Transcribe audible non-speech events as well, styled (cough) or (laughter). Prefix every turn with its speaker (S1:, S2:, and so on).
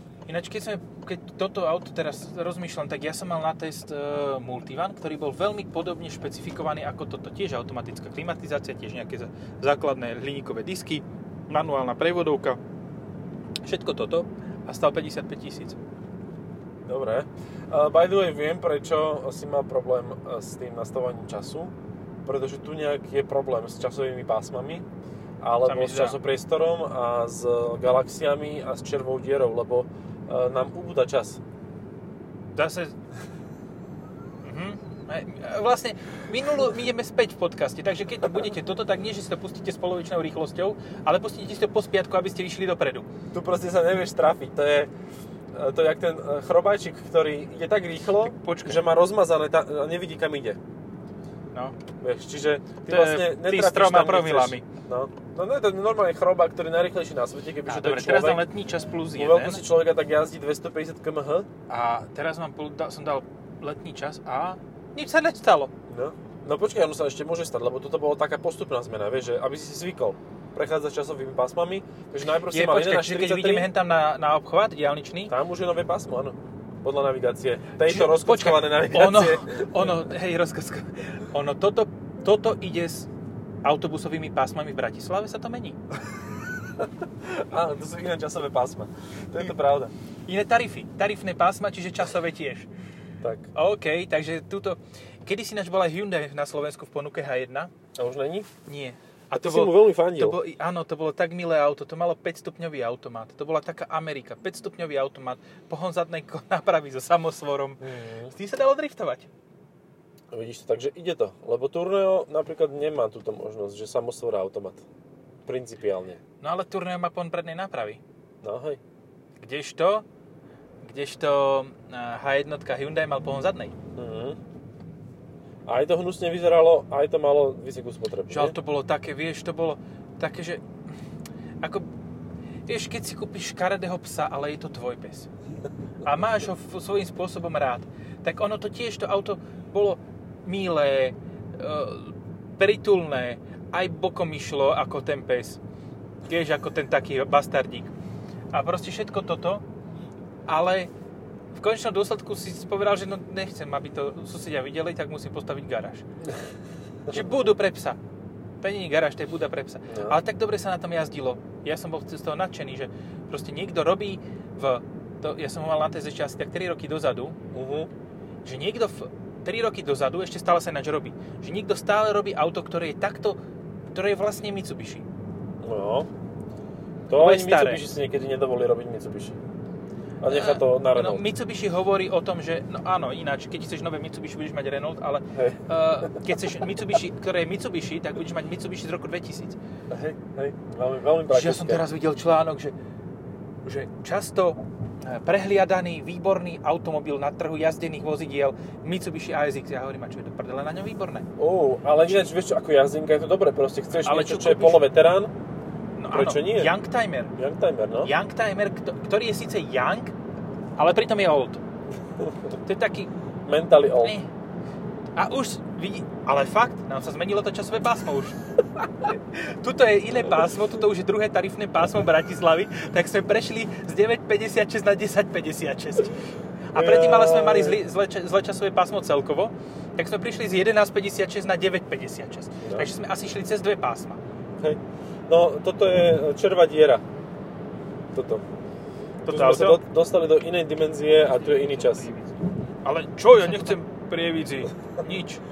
S1: Ináč, keď, sme, keď toto auto teraz rozmýšľam, tak ja som mal na test uh, Multivan, ktorý bol veľmi podobne špecifikovaný ako toto. Tiež automatická klimatizácia, tiež nejaké základné hliníkové disky, manuálna prevodovka, všetko toto a stal 55 tisíc.
S2: Dobre. Uh, by the way, viem, prečo si mal problém uh, s tým nastavovaním času. Pretože tu nejak je problém s časovými pásmami alebo s časopriestorom a s galaxiami a s červou dierou, lebo nám ubúda čas.
S1: Zase... Mhm. Hej, Vlastne, minulú, my ideme späť v podcaste, takže keď budete toto, tak nie, že si to pustíte s polovičnou rýchlosťou, ale pustíte si to po spiatku, aby ste vyšli dopredu.
S2: Tu proste sa nevieš trafiť. To je, uh, to je jak ten chrobáčik, ktorý ide tak rýchlo,
S1: Tak počkaj.
S2: že má rozmazané a nevidí kam ide.
S1: No.
S2: Vieš, čiže ty
S1: To je
S2: vlastne
S1: ty s troma
S2: tam, chceš. No. no, no, to je normálne chrobák, ktorý je najrychlejší na svete, kebyže to je
S1: teraz
S2: človek.
S1: dám letný čas plus
S2: Po
S1: 1
S2: veľkosti človeka tak jazdí 250 kmh.
S1: a teraz mám, som dal letný čas a nič sa nestalo.
S2: No. no počkaj, ono sa ešte môže stať, lebo toto bolo taká postupná zmena, vieš, že aby si si zvykol prechádzať časovými pásmami, takže najprv si
S1: Je,
S2: mal
S1: počkaj, čiže keď vidíme
S2: 11.43,
S1: hen tam na, na obchvat diálničný,
S2: tam už je nové pásmo, áno. Podľa navigácie. Tejto rozkočkované navigácie.
S1: Ono, ono, hej, rozkazko. Ono, toto, toto ide autobusovými pásmami v Bratislave, sa to mení. (laughs)
S2: Áno, to sú iné časové pásma. To je to pravda.
S1: Iné tarify. Tarifné pásma, čiže časové tiež.
S2: Tak.
S1: OK, takže túto... Kedy si nač bola Hyundai na Slovensku v ponuke H1?
S2: A už není?
S1: Nie.
S2: A ty si mu veľmi fandil.
S1: To bol, áno, to bolo tak milé auto. To malo 5-stupňový automat. To bola taká Amerika. 5-stupňový automat. Pohon zadnej (laughs) nápravy so samosvorom.
S2: Mhm.
S1: S tým sa dalo driftovať.
S2: Vidíš to, takže ide to. Lebo Tourneo napríklad nemá túto možnosť, že samosvor automat. Principiálne.
S1: No ale Tourneo má pohon prednej nápravy.
S2: No hej.
S1: Kdežto, kdežto a, H1 Hyundai mal pohon zadnej.
S2: Mhm. A aj to hnusne vyzeralo, aj to malo vysokú spotrebu. Nie?
S1: to bolo také, vieš, to bolo také, že... Ako, vieš, keď si kúpiš škaredého psa, ale je to tvoj pes. A máš ho svojím spôsobom rád. Tak ono to tiež, to auto bolo milé, e, pritulné, aj bokom išlo ako ten pes. Vieš, ako ten taký bastardík. A proste všetko toto ale v konečnom dôsledku si povedal, že no nechcem, aby to susedia videli, tak musím postaviť garáž. (laughs) že budú pre psa. To nie je garáž, to je buda pre psa.
S2: No.
S1: Ale tak dobre sa na tom jazdilo. Ja som bol z toho nadšený, že proste niekto robí v... To, ja som ho mal na tej asi tak 3 roky dozadu,
S2: Uh-huh.
S1: že niekto v 3 roky dozadu, ešte stále sa ináč robí, že niekto stále robí auto, ktoré je takto, ktoré je vlastne Mitsubishi.
S2: No. To
S1: Lebo
S2: ani
S1: staré.
S2: Mitsubishi si niekedy nedovolí robiť Mitsubishi. A nechá to na
S1: No,
S2: Renault.
S1: Mitsubishi hovorí o tom, že, no áno, ináč, keď chceš nové Mitsubishi, budeš mať Renault, ale
S2: Hej.
S1: uh, keď chceš Mitsubishi, ktoré je Mitsubishi, tak budeš mať Mitsubishi z roku 2000.
S2: Hej, hej, veľmi, veľmi praktické.
S1: ja som teraz videl článok, že, že často eh, prehliadaný, výborný automobil na trhu jazdených vozidiel Mitsubishi ASX. Ja hovorím, a čo je to prdele na ňom výborné?
S2: Ó, ale ináč, vieš čo, ako jazdinka je to dobré, proste chceš
S1: Ale
S2: niečo,
S1: čo
S2: čo je poloveterán,
S1: No
S2: Prečo
S1: áno,
S2: nie?
S1: Youngtimer.
S2: Youngtimer, no.
S1: Youngtimer, kto- ktorý je síce young, ale pritom je old. (laughs) To je taký...
S2: Mentally old.
S1: Eh. A už vidí, ale fakt, nám sa zmenilo to časové pásmo už. (laughs) tuto je iné pásmo, tuto už je druhé tarifné pásmo Bratislavy, tak sme prešli z 9,56 na 10,56. A predtým ale sme mali zlé, zlé, ča- zlé časové pásmo celkovo, tak sme prišli z 11,56 na 9,56.
S2: No.
S1: Takže sme asi šli cez dve pásma.
S2: Hej. No, toto je červa diera. Toto. Tu
S1: Toto
S2: sme sa
S1: auto?
S2: do, dostali do inej dimenzie a tu je iný čas.
S1: Ale čo, ja nechcem prievidzi. Nič.